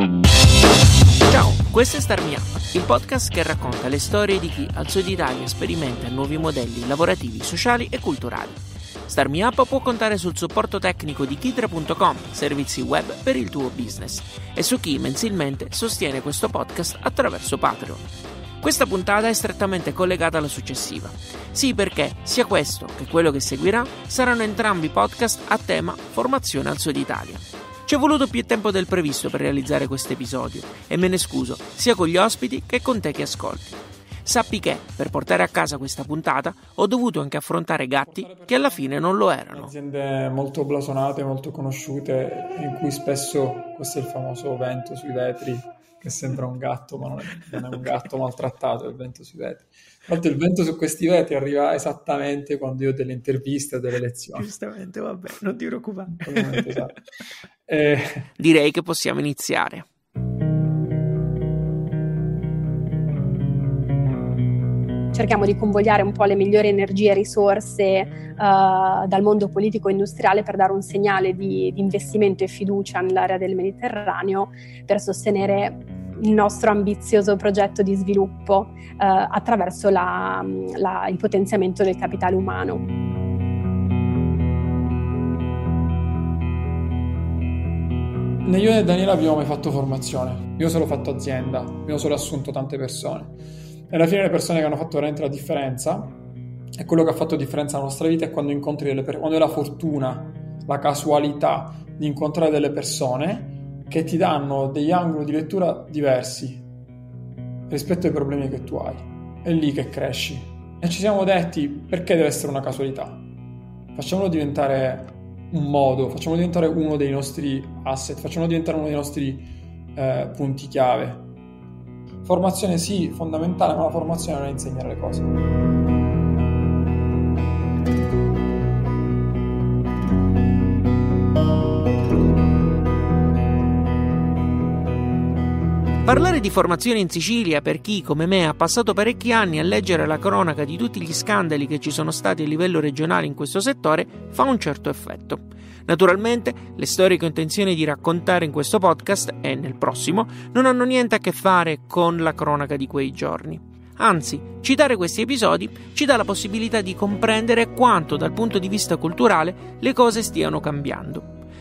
Ciao, questo è Start Me Up, il podcast che racconta le storie di chi al Sud Italia sperimenta nuovi modelli lavorativi, sociali e culturali. Start Me Up può contare sul supporto tecnico di Kitra.com, servizi web per il tuo business, e su chi mensilmente sostiene questo podcast attraverso Patreon. Questa puntata è strettamente collegata alla successiva. Sì, perché sia questo che quello che seguirà saranno entrambi podcast a tema formazione al Sud Italia. Ci è voluto più tempo del previsto per realizzare questo episodio e me ne scuso sia con gli ospiti che con te che ascolti. Sappi che, per portare a casa questa puntata, ho dovuto anche affrontare gatti che alla fine non lo erano. Aziende molto blasonate, molto conosciute, in cui spesso questo è il famoso vento sui vetri che sembra un gatto, ma non è, non è un gatto maltrattato, è il vento sui vetri. Tra l'altro il vento su questi vetri arriva esattamente quando io ho delle interviste o delle lezioni. Giustamente, vabbè, non ti preoccupare. Esatto. Eh... Direi che possiamo iniziare. Cerchiamo di convogliare un po' le migliori energie e risorse uh, dal mondo politico-industriale per dare un segnale di, di investimento e fiducia nell'area del Mediterraneo per sostenere il nostro ambizioso progetto di sviluppo uh, attraverso la, la, il potenziamento del capitale umano. Né io né Daniela abbiamo mai fatto formazione, io solo fatto azienda, abbiamo solo assunto tante persone. E alla fine le persone che hanno fatto veramente la differenza e quello che ha fatto differenza nella nostra vita è quando incontri delle persone, quando hai la fortuna, la casualità di incontrare delle persone che ti danno degli angoli di lettura diversi rispetto ai problemi che tu hai. È lì che cresci. E ci siamo detti perché deve essere una casualità? Facciamolo diventare un modo, facciamolo diventare uno dei nostri asset, facciamolo diventare uno dei nostri eh, punti chiave Formazione sì, fondamentale, ma la formazione non è insegnare le cose. Parlare di formazione in Sicilia per chi, come me, ha passato parecchi anni a leggere la cronaca di tutti gli scandali che ci sono stati a livello regionale in questo settore fa un certo effetto. Naturalmente, le storie che ho intenzione di raccontare in questo podcast e nel prossimo non hanno niente a che fare con la cronaca di quei giorni. Anzi, citare questi episodi ci dà la possibilità di comprendere quanto dal punto di vista culturale le cose stiano cambiando.